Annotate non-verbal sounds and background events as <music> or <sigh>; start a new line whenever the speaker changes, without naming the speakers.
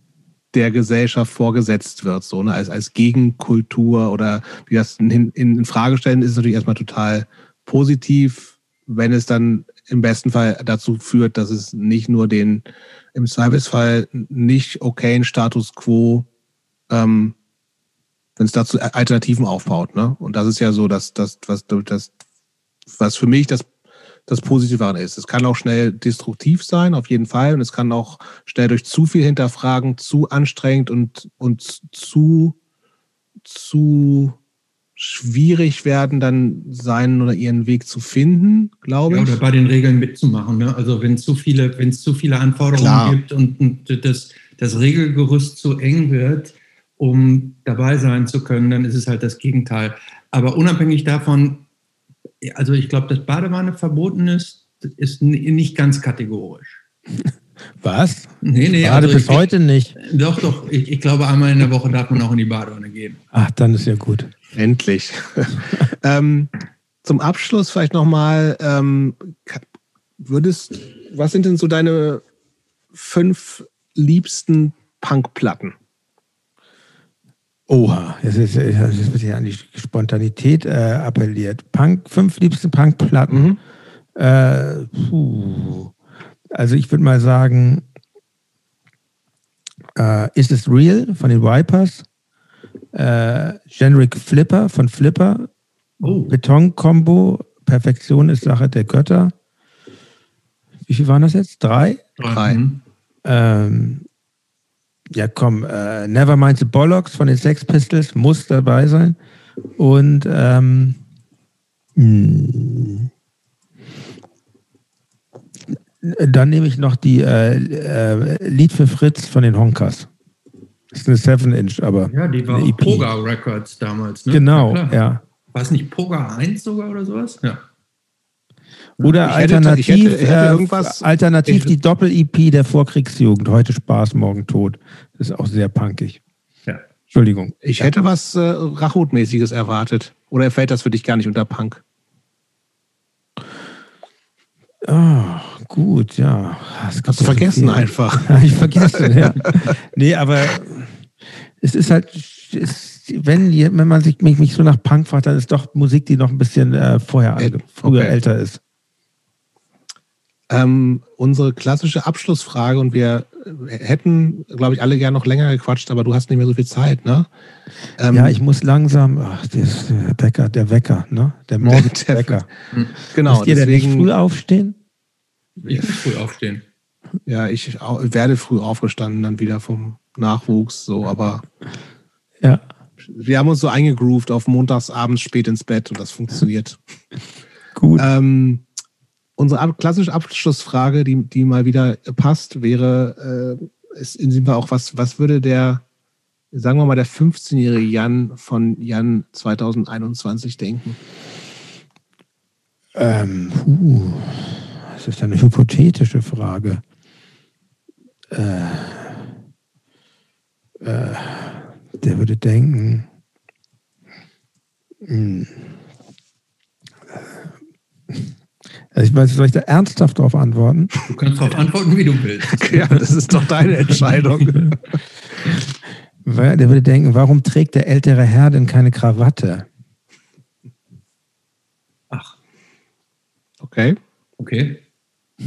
der Gesellschaft vorgesetzt wird, so ne? als, als Gegenkultur oder wie das in, in Frage stellen, ist es natürlich erstmal total positiv, wenn es dann im besten Fall dazu führt, dass es nicht nur den im Zweifelsfall nicht okayen Status quo, ähm, wenn es dazu Alternativen aufbaut. Ne? Und das ist ja so, dass das, was, das, was für mich das, das Positive daran ist. Es kann auch schnell destruktiv sein, auf jeden Fall. Und es kann auch schnell durch zu viel hinterfragen, zu anstrengend und, und zu, zu schwierig werden, dann seinen oder ihren Weg zu finden, glaube ich.
Ja, oder bei den Regeln mitzumachen. Ne? Also wenn es zu viele, wenn es zu viele Anforderungen Klar. gibt und, und das, das Regelgerüst zu eng wird, um dabei sein zu können, dann ist es halt das Gegenteil. Aber unabhängig davon, also ich glaube, dass Badewanne verboten ist, ist nicht ganz kategorisch. <laughs>
Was?
Nee, nee.
Bade also bis ich, heute nicht.
Doch, doch. Ich, ich, glaube, einmal in der Woche darf man auch in die Badewanne gehen.
Ach, dann ist ja gut.
Endlich. <laughs> ähm, zum Abschluss vielleicht nochmal, ähm, würdest, was sind denn so deine fünf liebsten Punkplatten?
Oha, jetzt, ist, jetzt wird hier an die Spontanität äh, appelliert. Punk, fünf liebste Punkplatten. Mhm. Äh, also ich würde mal sagen, äh, Is It Real von den Vipers, äh, Generic Flipper von Flipper, oh. Beton-Combo, Perfektion ist Sache der Götter. Wie viel waren das jetzt? Drei?
Drei. Mhm.
Ähm, ja, komm, äh, Nevermind the Bollocks von den Sex Pistols muss dabei sein. Und ähm, hm. dann nehme ich noch die äh, äh, Lied für Fritz von den Honkers. Das ist eine 7-Inch, aber.
Ja, die war auch Poga Records damals, ne?
Genau, ja. ja.
War es nicht Poga 1 sogar oder sowas? Ja.
Oder ich alternativ, hätte, hätte, hätte äh, alternativ die Doppel-EP der Vorkriegsjugend. Heute Spaß, morgen tot. Das ist auch sehr punkig.
Ja. Entschuldigung. Ich hätte was äh, Rachut-mäßiges erwartet. Oder fällt das für dich gar nicht unter Punk?
Oh, gut, ja.
Das Hast du vergessen viel. einfach. <laughs>
ich vergesse, ja. <laughs> nee, aber es ist halt, es, wenn, wenn man sich mich, mich so nach Punk fragt, dann ist doch Musik, die noch ein bisschen äh, vorher, äh, früher okay. älter ist
ähm, unsere klassische Abschlussfrage und wir hätten, glaube ich, alle gern noch länger gequatscht, aber du hast nicht mehr so viel Zeit, ne?
Ähm, ja, ich muss langsam, ach, der Wecker, der Wecker, ne? Der <laughs> Morgenwecker.
genau. Müsst
ihr deswegen, denn nicht früh aufstehen?
Ich will früh aufstehen.
Ja, ich werde früh aufgestanden, dann wieder vom Nachwuchs, so, aber
ja.
wir haben uns so eingegroovt auf montagsabends spät ins Bett und das funktioniert.
Gut.
Ähm, Unsere klassische Abschlussfrage, die, die mal wieder passt, wäre, äh, ist in dem Fall auch, was, was würde der, sagen wir mal, der 15-jährige Jan von Jan 2021 denken?
Ähm, uh, das ist eine hypothetische Frage. Äh, äh, der würde denken, mh, hm, also ich weiß, soll ich da ernsthaft darauf antworten?
Du kannst darauf antworten, wie du willst. <laughs>
ja, das ist doch deine Entscheidung.
der würde denken, warum trägt der ältere Herr denn keine Krawatte?
Ach.
Okay.
Okay.